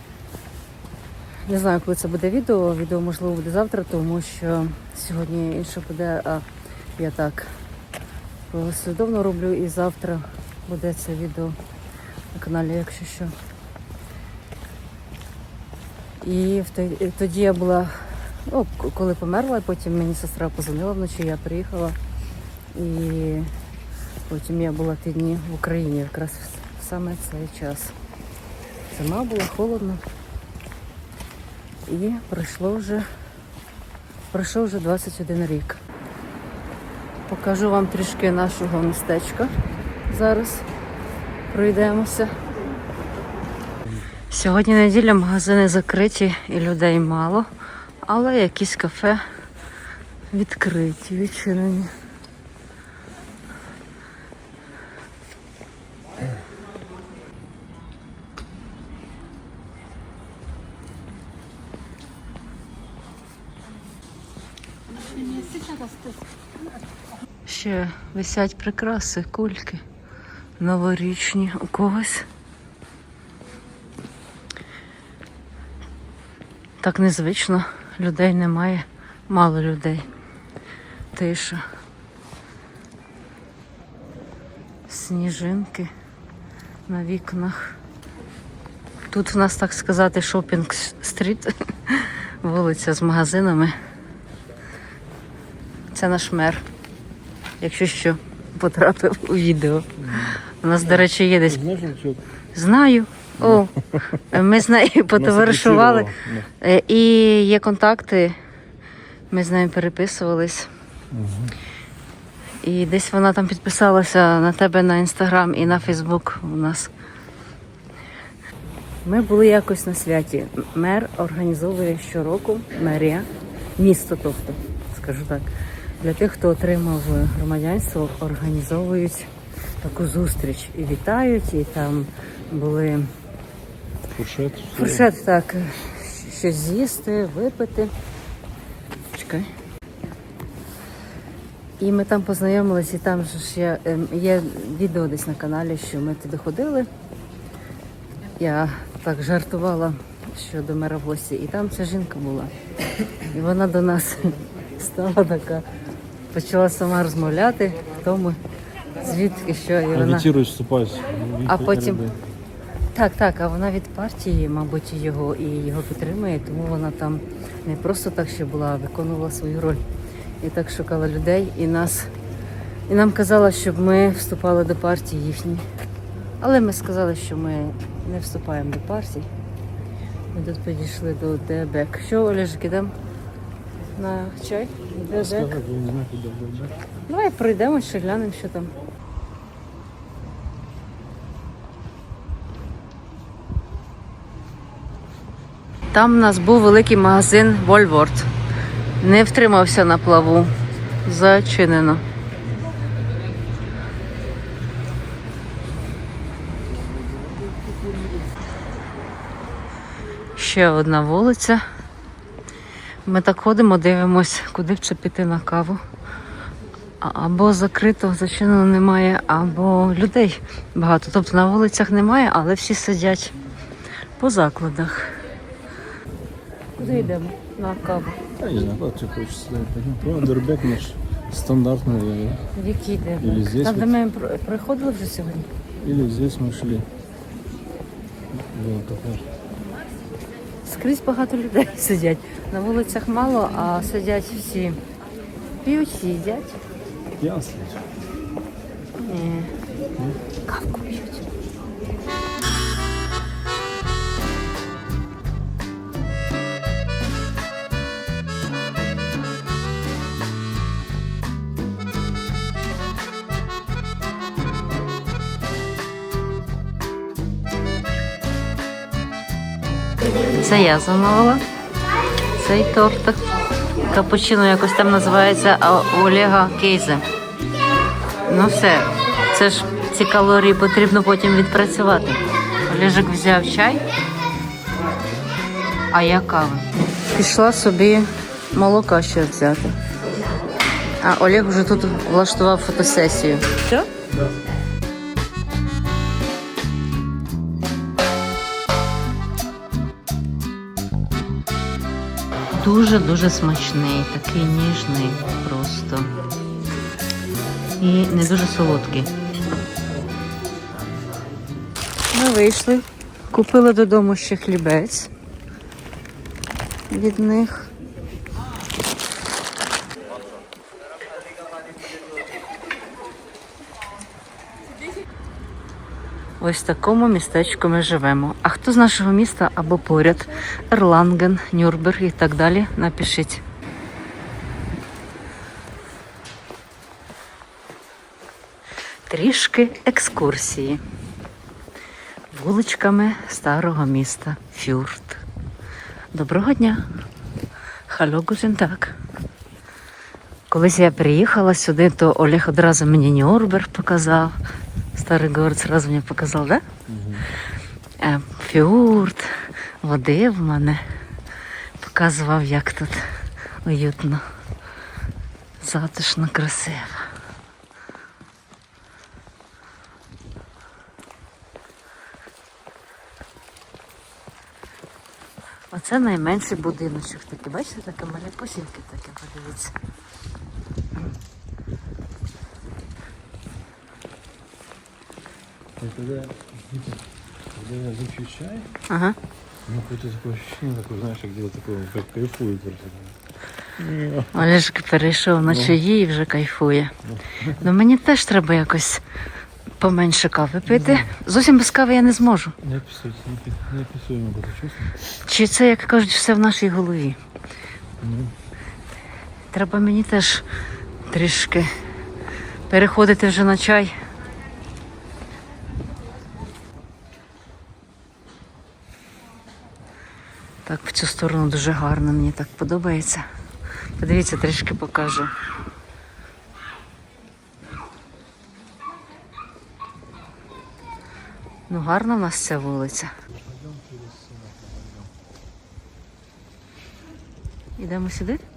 Не знаю, коли це буде відео. Відео можливо буде завтра, тому що сьогодні інше буде, а я так послідовно роблю і завтра буде це відео на каналі, якщо що. І тоді я була, ну, коли померла, потім мені сестра позвонила вночі, я приїхала. І потім я була ті дні в Україні якраз саме цей час. Зима була холодно. І пройшло вже, пройшов вже 21 рік. Покажу вам трішки нашого містечка. Зараз пройдемося. Сьогодні неділя, магазини закриті і людей мало, але якісь кафе відкриті, відчинені. Ще висять прикраси, кульки новорічні у когось. Так незвично, людей немає, мало людей. Тиша. Сніжинки на вікнах. Тут в нас, так сказати, шопінг стріт, вулиця з магазинами. Це наш мер, якщо що, потрапив у відео. У нас, до речі, є десь. Знаю. О, ми з нею потоваришували. Е, І є контакти. Ми з нею переписувались. І десь вона там підписалася на тебе на інстаграм і на Фейсбук у нас. Ми були якось на святі. Мер організовує щороку мерія місто, тобто, скажу так. Для тих, хто отримав громадянство, організовують таку зустріч і вітають, і там були Фуршет. фуршет, так, щось з'їсти, випити. Чекай. І ми там познайомились, і там ж я, ем, є відео десь на каналі, що ми туди ходили. Я так жартувала, що до мера в гості, і там ця жінка була. І вона до нас стала така, почала сама розмовляти, хто ми, звідки що. І вона... Агітирують, вступають. А потім- Так, так, а вона від партії, мабуть, його і його підтримує, тому вона там не просто так ще була, а виконувала свою роль. І так шукала людей і нас. І нам казала, щоб ми вступали до партії їхньої. Але ми сказали, що ми не вступаємо до партій. Ми тут підійшли до ДБЕК. Що, Олежик, ідемо на чай? Буде. Давай пройдемо, ще глянемо, що там. Там у нас був великий магазин Вольворд. Не втримався на плаву. Зачинено. Ще одна вулиця. Ми так ходимо, дивимось, куди вчепити на каву. Або закрито, зачинено немає, або людей багато. Тобто на вулицях немає, але всі сидять по закладах. Куди йдемо? На каву. Я не знаю, куди хочеться. сюди. Наш ну, стандартний. Е, Який йдемо? Там, де ми приходили вже сьогодні? Ілі здесь ми йшли. Було. Скрізь багато людей сидять. На вулицях мало, а сидять всі. П'ють, їдять. Ясно. Ні. Кавку п'ють. Це я замовила. Цей тортик. Капучино якось там називається Олега Кейзе. Ну все, це ж ці калорії потрібно потім відпрацювати. Олежик взяв чай, а я каву. Пішла собі молока ще взяти. А Олег вже тут влаштував фотосесію. Що? Дуже-дуже смачний, такий ніжний просто. І не дуже солодкий. Ми вийшли, купили додому ще хлібець від них. Ось в такому містечку ми живемо. А хто з нашого міста або поряд? Ерланген, Нюрнберг і так далі. Напишіть. Трішки екскурсії вуличками старого міста Фюрт. Доброго дня! Халло, гутен. Колись я приїхала сюди, то Олег одразу мені Нюрнберг показав. Старий город сразу мені показав, да? Е, Фюрт, води в мене. Показував, як тут уютно, затишно, красиво. Оце найменший будиночок такий. Бачите, таке мале посілки таке, подивіться. И когда, когда я выпью чай, Ага. у меня какое-то такое ощущение, такое, знаешь, как дело такое, как кайфую просто. Олежик перейшов на ну. чаї і вже кайфує. Ну мені теж треба якось поменше кави пити. Ну. Зовсім без кави я не зможу. Не описать, не, пи- буде, чесно. Чи це, як кажуть, все в нашій голові? Ну. Треба мені теж трішки переходити вже на чай. Так, в цю сторону дуже гарно, мені так подобається. Подивіться, трішки покажу. Ну, гарна в нас ця вулиця. Ідемо сюди?